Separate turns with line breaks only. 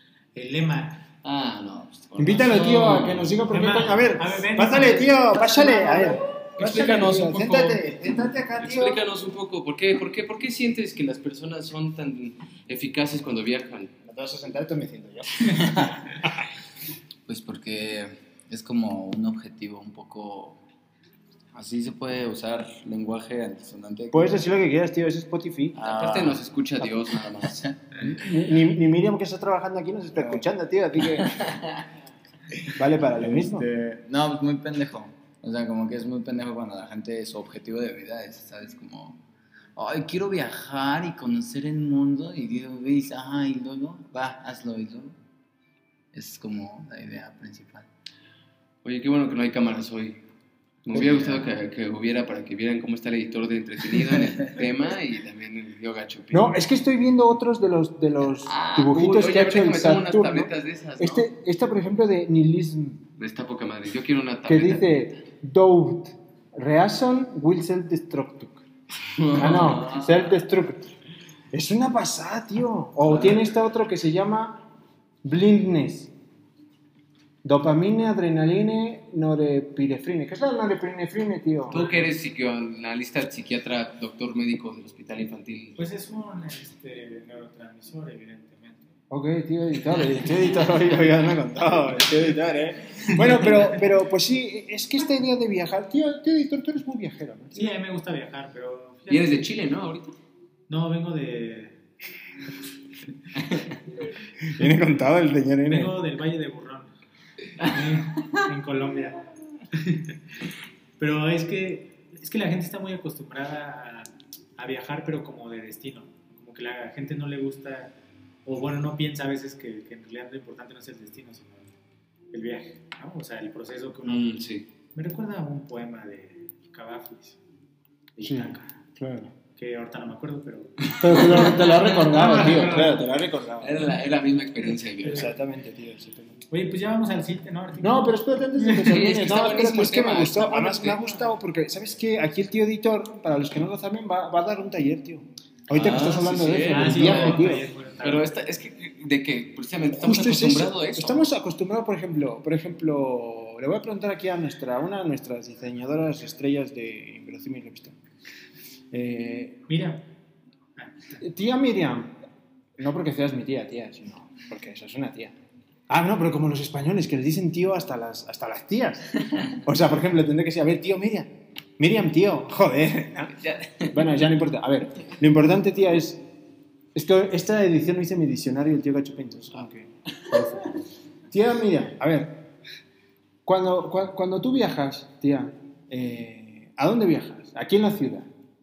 El lema.
Ah, no. pues, con
Invítalo,
razón.
tío, a que nos diga por qué.
Además,
A ver,
a ver, ven.
pásale, tío, pásale. A ver,
Explícanos
pásale,
un poco.
Siéntate, siéntate acá, tío.
Explícanos un poco, ¿por qué, por, qué, ¿por qué sientes que las personas son tan eficaces cuando viajan?
No te vas a sentar, esto me siento yo.
Pues porque es como un objetivo un poco... Así se puede usar lenguaje antisonante.
Puedes decir lo que quieras, tío, Pues es Spotify.
Ah.
Aparte nos escucha Dios nada más.
Ni, ni- ni Miriam, que está trabajando aquí, nos está escuchando, tío, así que. Vale para lo mismo.
Este, no, pues muy pendejo. O sea, como que es muy pendejo cuando la gente, su objetivo de vida es, ¿sabes? Como, ay, quiero viajar y conocer el mundo. Y digo, veis, ajá, y luego, va, hazlo, y luego. Es como la idea principal.
Oye, qué bueno que no hay cámaras hoy. Me hubiera gustado que, que hubiera para que vieran cómo está el editor de entretenido en el tema y también el yoga chupín.
No, es que estoy viendo otros de los, de los
Ah,
dibujitos que ha hecho el Saturno.
unas tabletas de esas, ¿no?
Este, esta, por ejemplo, de Nihilism.
Está poca madre. Yo quiero una
que
tableta.
dice Doubt, Reason will self-destruct. Ah, no, self-destruct. Es una pasada, tío. O tiene este otro que se llama Blindness. Dopamina, adrenalina, norepinefrina. ¿Qué es la norepinefrina, tío?
Tú que eres psicoanalista, psiquiatra, doctor médico del hospital infantil.
Pues es un este, neurotransmisor, evidentemente.
Ok, tío editor, tío editor, hoy hoy ya me he contado, tío editor, eh. Bueno, pero, pero pues sí, es que esta idea de viajar, tío, tío editor, tú eres muy viajero, ¿no?
Sí, a mí me gusta viajar, pero... fíjate-
Vienes de Chile, ¿no? Ahorita.
No, vengo de...
Viene contado el señor N.
Vengo del Valle de Burrón, en, en Colombia. Pero es que, es que la gente está muy acostumbrada a, a viajar, pero como de destino. Como que la gente no le gusta, o bueno, no piensa a veces que, que en realidad lo importante no es el destino, sino el viaje, ¿no? O sea, el proceso que uno...
Mm, sí.
Me recuerda a un poema de Cavafis, de
Sí.
Itaca,
Claro.
que ahorita no me acuerdo, pero...
Pero te lo, te lo has recordado, tío, claro, te lo has recordado.
Era la, era la misma experiencia de viajar.
Exactamente, tío. exactamente.
Oye, pues ya vamos al siguiente, ¿no? Artículo.
No, pero espérate antes de que
Sí,
termine.
es que está
no,
buenísimo
espérate, es que
el tema,
me
está
gustó.
bueno
Además,
el
me ha
tema.
gustado porque, ¿sabes qué? Aquí el tío editor, para los que no lo saben, va, va a dar un taller, tío. Ahorita que
Ah,
estás hablando
sí,
de
sí.
eso,
Ah,
del
sí,
viaje,
bueno,
tío.
ayer fue tarde.
Pero esta, es que, de que precisamente estamos
Justo es
acostumbrados
eso.
a eso.
Estamos acostumbrados, por ejemplo, por ejemplo, le voy a preguntar aquí a nuestra, una de nuestras diseñadoras estrellas de Inverosímil Lobster. Eh,
Mira,
Tía Miriam. No porque seas mi tía, tía, sino porque eso es una tía. Ah, no, pero como los españoles que les dicen tío hasta las, hasta las tías. O sea, por ejemplo, tendré que decir, a ver, tío Miriam. Miriam, tío, joder. ¿no?
Ya-
Bueno, ya no importa. A ver, lo importante, tía, es. Es que esta edición lo hice en mi diccionario, el tío Cacho Pintos. Tía, mira, a ver. Cuando, cua- cuando tú viajas, tía, eh, ¿a dónde viajas? ¿Aquí en la ciudad?